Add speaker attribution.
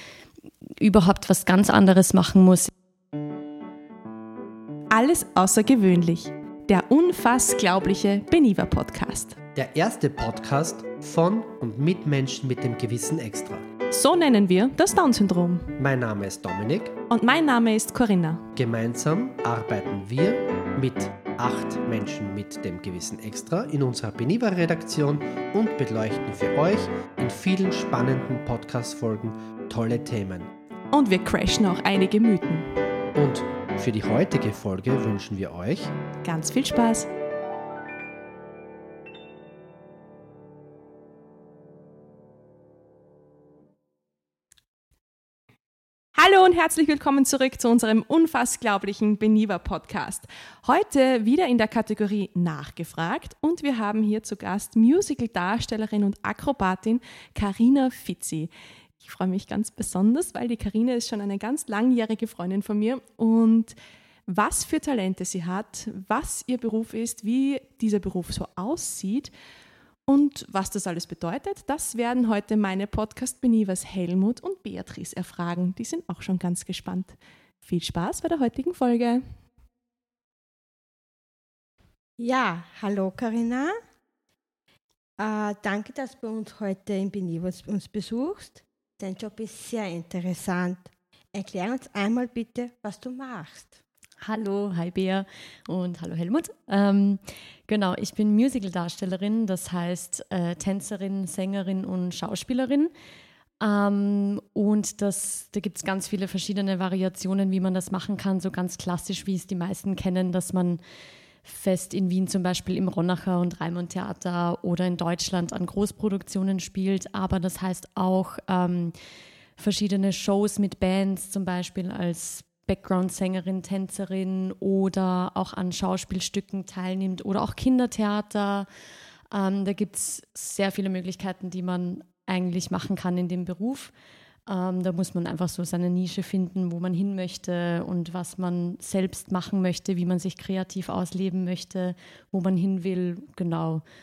Speaker 1: überhaupt was ganz anderes machen muss.
Speaker 2: Alles außergewöhnlich. Der unfassglaubliche Beniva Podcast.
Speaker 3: Der erste Podcast von und mit Menschen mit dem Gewissen Extra.
Speaker 2: So nennen wir das Down-Syndrom.
Speaker 3: Mein Name ist Dominik.
Speaker 2: Und mein Name ist Corinna.
Speaker 3: Gemeinsam arbeiten wir mit acht Menschen mit dem Gewissen Extra in unserer Beniva-Redaktion und beleuchten für euch in vielen spannenden Podcast-Folgen tolle Themen.
Speaker 2: Und wir crashen auch einige Mythen.
Speaker 3: Und für die heutige Folge wünschen wir euch
Speaker 2: ganz viel Spaß. Herzlich willkommen zurück zu unserem unfassglaublichen Beniva Podcast. Heute wieder in der Kategorie Nachgefragt und wir haben hier zu Gast Musical-Darstellerin und Akrobatin Karina Fitzi. Ich freue mich ganz besonders, weil die Karina ist schon eine ganz langjährige Freundin von mir und was für Talente sie hat, was ihr Beruf ist, wie dieser Beruf so aussieht und was das alles bedeutet, das werden heute meine Podcast-Benievers Helmut und Beatrice erfragen. Die sind auch schon ganz gespannt. Viel Spaß bei der heutigen Folge.
Speaker 4: Ja, hallo Karina. Äh, danke, dass du uns heute in Benivers uns besuchst. Dein Job ist sehr interessant. Erklär uns einmal bitte, was du machst.
Speaker 1: Hallo, hi Bea und hallo Helmut. Ähm, genau, ich bin Musical-Darstellerin, das heißt äh, Tänzerin, Sängerin und Schauspielerin. Ähm, und das, da gibt es ganz viele verschiedene Variationen, wie man das machen kann. So ganz klassisch, wie es die meisten kennen, dass man fest in Wien zum Beispiel im Ronacher und Raimund Theater oder in Deutschland an Großproduktionen spielt. Aber das heißt auch ähm, verschiedene Shows mit Bands, zum Beispiel als Background-Sängerin, Tänzerin oder auch an Schauspielstücken teilnimmt oder auch Kindertheater. Ähm, da gibt es sehr viele Möglichkeiten, die man eigentlich machen kann in dem Beruf. Ähm, da muss man einfach so seine Nische finden, wo man hin möchte und was man selbst machen möchte, wie man sich kreativ ausleben möchte, wo man hin will, genau.